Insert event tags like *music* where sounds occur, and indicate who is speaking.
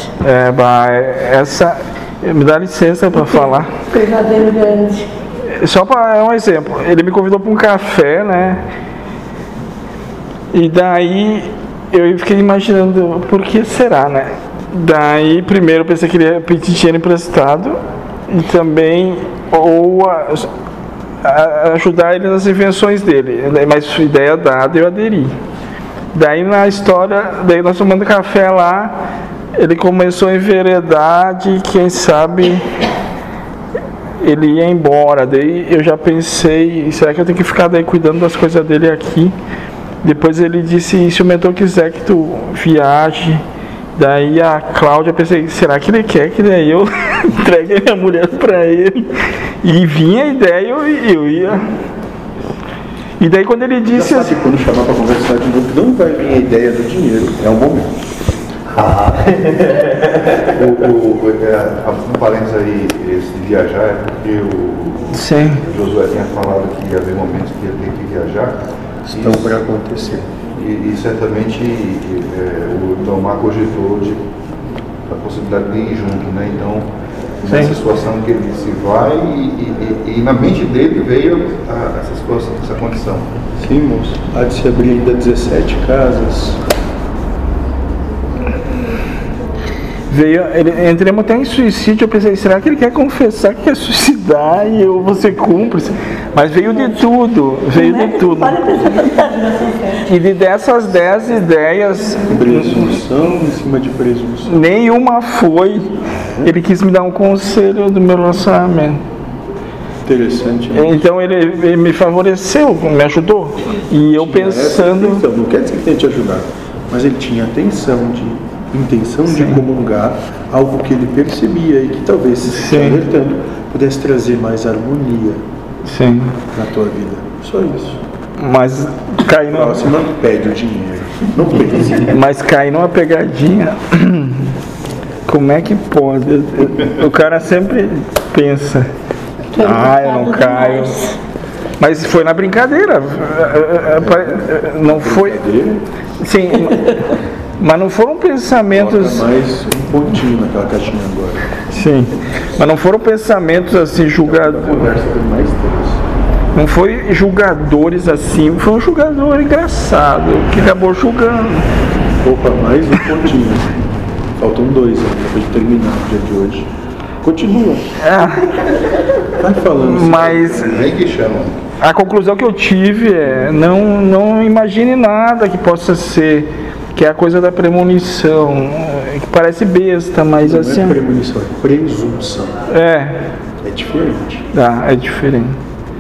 Speaker 1: É, bah, essa. Me dá licença para falar.
Speaker 2: Pesadelo grande.
Speaker 1: Só para é um exemplo. Ele me convidou para um café, né? E daí eu fiquei imaginando por que será, né? Daí primeiro eu pensei que ele ia pedir dinheiro emprestado e também ou a- a- ajudar ele nas invenções dele. Mas sua ideia dada eu aderi. Daí na história, daí nós tomando café lá, ele começou a enveredar de quem sabe ele ia embora. Daí eu já pensei, será que eu tenho que ficar daí cuidando das coisas dele aqui? Depois ele disse, se o mentor quiser que tu viaje, daí a Cláudia pensei, será que ele quer que daí eu *laughs* entregue a minha mulher pra ele? E vinha a ideia e eu, eu ia. E daí quando ele
Speaker 3: Já
Speaker 1: disse
Speaker 3: *laughs*
Speaker 1: assim,
Speaker 3: sabe quando chamar para conversar de novo, não vai vir a ideia do dinheiro, é o momento.
Speaker 4: O, o, é, um parênteses aí, esse de viajar, é porque o
Speaker 1: sim.
Speaker 4: Josué tinha falado que ia haver momentos que ia ter que viajar.
Speaker 3: Estão para acontecer.
Speaker 4: E, e certamente é, o Tomar cogitou de, a possibilidade de ir junto, né? Então, nessa situação que ele se vai e, e- e- e na mente dele veio a- essa situação, essa condição.
Speaker 3: Sim, moço. Há de se abrir ainda 17 casas.
Speaker 1: Veio, ele, entremos até em suicídio, eu pensei, será que ele quer confessar que quer suicidar e eu vou ser cúmplice? Mas veio de tudo, veio de tudo.
Speaker 2: Olha pra essa fantasma.
Speaker 1: E de dessas 10 ideias,
Speaker 3: Hum. Presunção em cima de presunção.
Speaker 1: nenhuma foi. Ele quis me dar um conselho do meu relacionamento.
Speaker 3: Interessante. né?
Speaker 1: Então ele, ele me favoreceu, me ajudou. E
Speaker 3: né?
Speaker 1: eu
Speaker 3: Essa
Speaker 1: pensando.
Speaker 3: intenção, Então, não quer dizer que tenha te ajudado, mas ele tinha intenção de intenção de comungar algo que ele percebia e que talvez se
Speaker 1: Sim.
Speaker 3: alertando pudesse trazer mais harmonia
Speaker 1: Sim.
Speaker 3: na tua vida. Só isso.
Speaker 1: Mas caí numa,
Speaker 3: Próxima, assim, pede o dinheiro. Não pense.
Speaker 1: mas caí numa pegadinha. *clears throat* Como é que pode? Eu- eu- O cara sempre pensa.
Speaker 2: Tu é
Speaker 1: Ah, eu não
Speaker 2: educado
Speaker 1: caio.
Speaker 2: demais.
Speaker 1: Mas foi na brincadeira. É, é, é, pare- Não
Speaker 3: É
Speaker 1: foi. Sim. Mas não foram
Speaker 3: Bota
Speaker 1: pensamentos.
Speaker 3: mais um pontinho naquela caixinha agora.
Speaker 1: Sim. Mas não foram pensamentos assim julgadores.
Speaker 3: Conversa por mais três.
Speaker 1: Não foi julgadores assim. Foi um julgador engraçado que acabou julgando.
Speaker 3: Opa, mais um pontinho. Faltam dois ainda pra gente terminar o dia de hoje. Continua. Vai falando. assim.
Speaker 1: Ah. Mas
Speaker 4: Nem que chamam.
Speaker 1: a conclusão que eu tive é não, não imagine nada que possa ser. Que é a coisa da premonição. é, Que parece besta, mas
Speaker 3: Não é
Speaker 1: assim.
Speaker 3: premonição, é presunção.
Speaker 1: É.
Speaker 3: É diferente.
Speaker 1: Ah, é diferente.